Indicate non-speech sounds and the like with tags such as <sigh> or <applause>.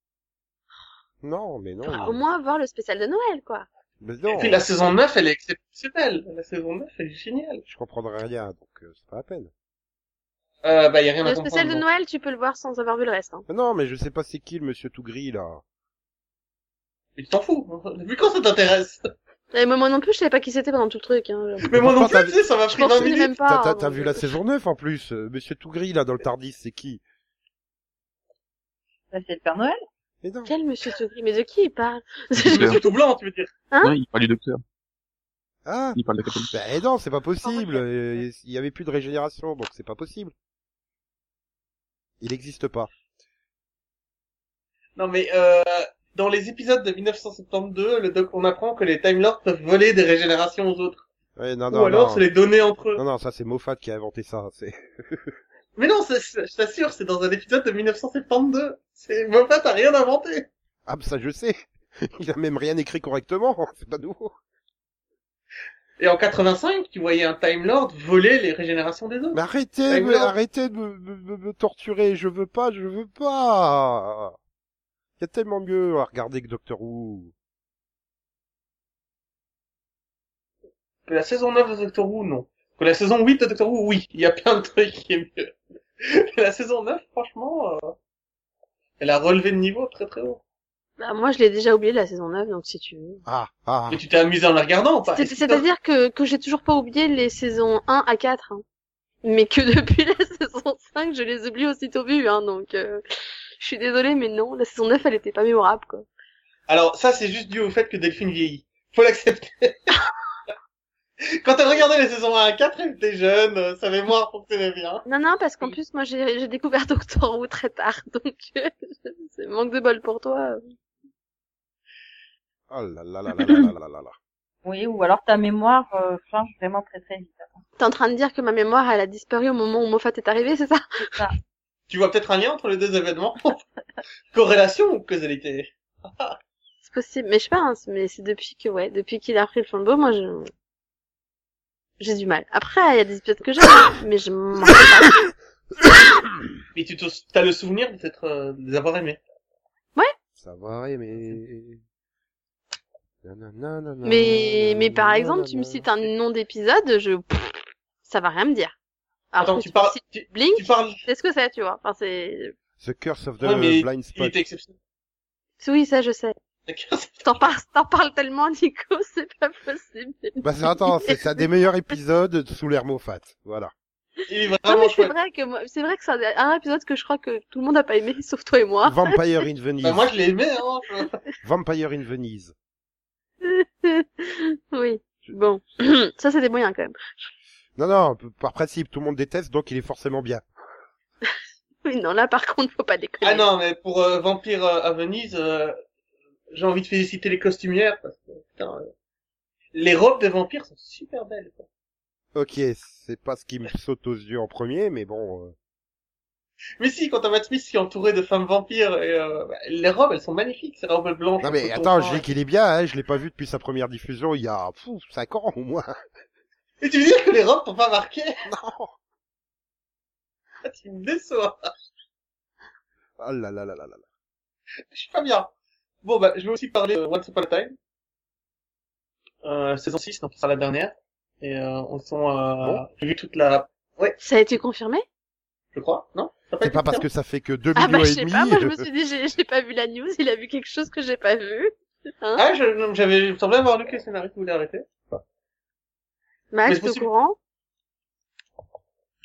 Non, mais non. Au mais- moins voir le spécial de Noël, quoi. Mais Et non, puis la saison 9, elle est exceptionnelle. La saison 9, elle est géniale. je comprendrai rien, donc euh, c'est pas la peine. Euh, bah, y a rien à Le spécial de. Noël, tu peux le voir sans avoir vu le reste. Hein. Mais non, mais je sais pas c'est qui le monsieur tout gris, là. Mais tu t'en fous. Vu quand ça t'intéresse. Et moi non plus, je savais pas qui c'était pendant tout le truc. Hein. Mais moi non plus, tu sais, ça m'a Je pris 20 m'en souvenais minutes. même pas. T'as t'as- hein, t'as vu la saison 9 en plus, euh, monsieur tout gris, là, dans le Tardis, c'est qui? Bah, c'est le Père Noël. Mais non. Quel monsieur Togri Mais de qui il parle Docteur. <laughs> Tout blanc, tu veux dire. Hein Non, il parle du docteur. Ah Il parle de Captain. Ben non, c'est pas possible. euh, Il y avait plus de régénération, donc c'est pas possible. Il n'existe pas. Non mais euh, dans les épisodes de 1972, le doc, on apprend que les Time Lords peuvent voler des régénérations aux autres. Ouais, non, Ou non, alors non. se les donner entre eux. Non, non, ça c'est Moffat qui a inventé ça. C'est. <laughs> Mais non, c'est- c'est- je t'assure, c'est dans un épisode de 1972. C'est Moffat a rien inventé. Ah, bah, ça je sais. <laughs> Il a même rien écrit correctement. <laughs> C'est pas nouveau. Et en 85, tu voyais un Time Lord voler les régénérations des autres. Mais arrêtez, Lord. arrêtez de me, me- me- me torturer. Je veux pas, je veux pas. Il y a tellement mieux à regarder que Doctor Who. Que la saison 9 de Doctor Who, non. Que la saison 8 de Doctor Who, oui. Il y a plein de trucs qui est mieux. <laughs> La saison 9, franchement, euh, elle a relevé le niveau très très haut. Bah, moi, je l'ai déjà oublié la saison 9, donc si tu veux. Ah, ah. Mais tu t'es amusé en la regardant ou pas? C'est-à-dire que, que j'ai toujours pas oublié les saisons 1 à 4. hein. Mais que <laughs> depuis la saison 5, je les oublie aussitôt vues, hein, donc euh, je suis désolée, mais non, la saison 9, elle était pas mémorable, quoi. Alors ça, c'est juste dû au fait que Delphine vieillit. Faut l'accepter. <laughs> Quand elle regardait les saisons 1 à 4, elle était jeune, euh, sa mémoire fonctionnait bien. Non, non, parce qu'en plus, moi, j'ai j'ai découvert Doctor Who très tard, <laughs> donc euh, c'est manque de bol pour toi. Oh là là là là là là là là là. <laughs> Oui, ou alors ta mémoire euh, change vraiment très très vite. T'es en train de dire que ma mémoire, elle a disparu au moment où Moffat est arrivé, c'est ça <laughs> C'est ça. Tu vois peut-être un lien entre les deux événements Corrélation ou causalité? C'est possible, mais je sais pas, hein, mais c'est depuis que, ouais, depuis qu'il a pris le flambeau, moi, je... J'ai du mal. Après, il y a des épisodes que j'aime, <coughs> mais je m'en pas. <coughs> Mais tu as le souvenir peut-être euh, de les avoir aimés? Ça va, mais. Nanana, Mais, mais par nanana, exemple, tu me nanana. cites un nom d'épisode, je, pff, ça va rien me dire. Alors Attends, tu me parles, tu, Blink, tu parles, c'est ce que c'est, tu vois? Enfin, c'est, The Curse of the Ouais, mais Blind il Spot. était exceptionnel. oui, ça, je sais. <laughs> T'en parles, t'en parles tellement, Nico, <laughs> c'est pas possible. Bah, c'est- attends, c'est un des meilleurs épisodes sous l'air Moffat. Voilà. Il est vraiment c'est chouette. vrai que c'est vrai que c'est un, un épisode que je crois que tout le monde a pas aimé, <laughs> sauf toi et moi. Vampire in Venice. Bah, moi, je l'ai aimé, hein. je- Vampire in Venise. oui. Bon. <clears throat> ça, c'est des moyens, quand même. Non, non, par principe, tout le monde déteste, donc il est forcément bien. Oui, non, là, par contre, faut pas déconner. Ah non, mais pour euh, Vampire euh, à Venise, euh, j'ai envie de féliciter les costumières parce que putain, euh, les robes des vampires sont super belles. Quoi. Ok, c'est pas ce qui me saute aux yeux en premier, mais bon. euh, Mais si, quand t'as Matt Smith qui est entouré de femmes vampires, et, euh, bah, les robes elles sont magnifiques, ces robes blanches. Non mais en attends, dis qu'il est bien, hein, je l'ai pas vu depuis sa première diffusion il y a pfff, 5 ans au moins. <laughs> Et tu veux dire que les robes t'ont pas marqué? Non. Tu me déçois. Oh là là là là là. là. Je suis pas bien. Bon bah, je vais aussi parler de Once Upon a Time. Euh, saison 6, donc ce sera la dernière. Et euh, on sont, euh, Bon. j'ai vu toute la... Ça a été confirmé? Je crois, non? C'est pas parce que ça fait que 2 Ah, bah, millions je et sais demi. pas, moi, je me suis dit, j'ai, j'ai pas vu la news, il a vu quelque chose que j'ai pas vu. Hein? Ah, je- j'avais, il me semblait avoir lu que le scénariste voulait arrêter. Mais Max, t'es au courant?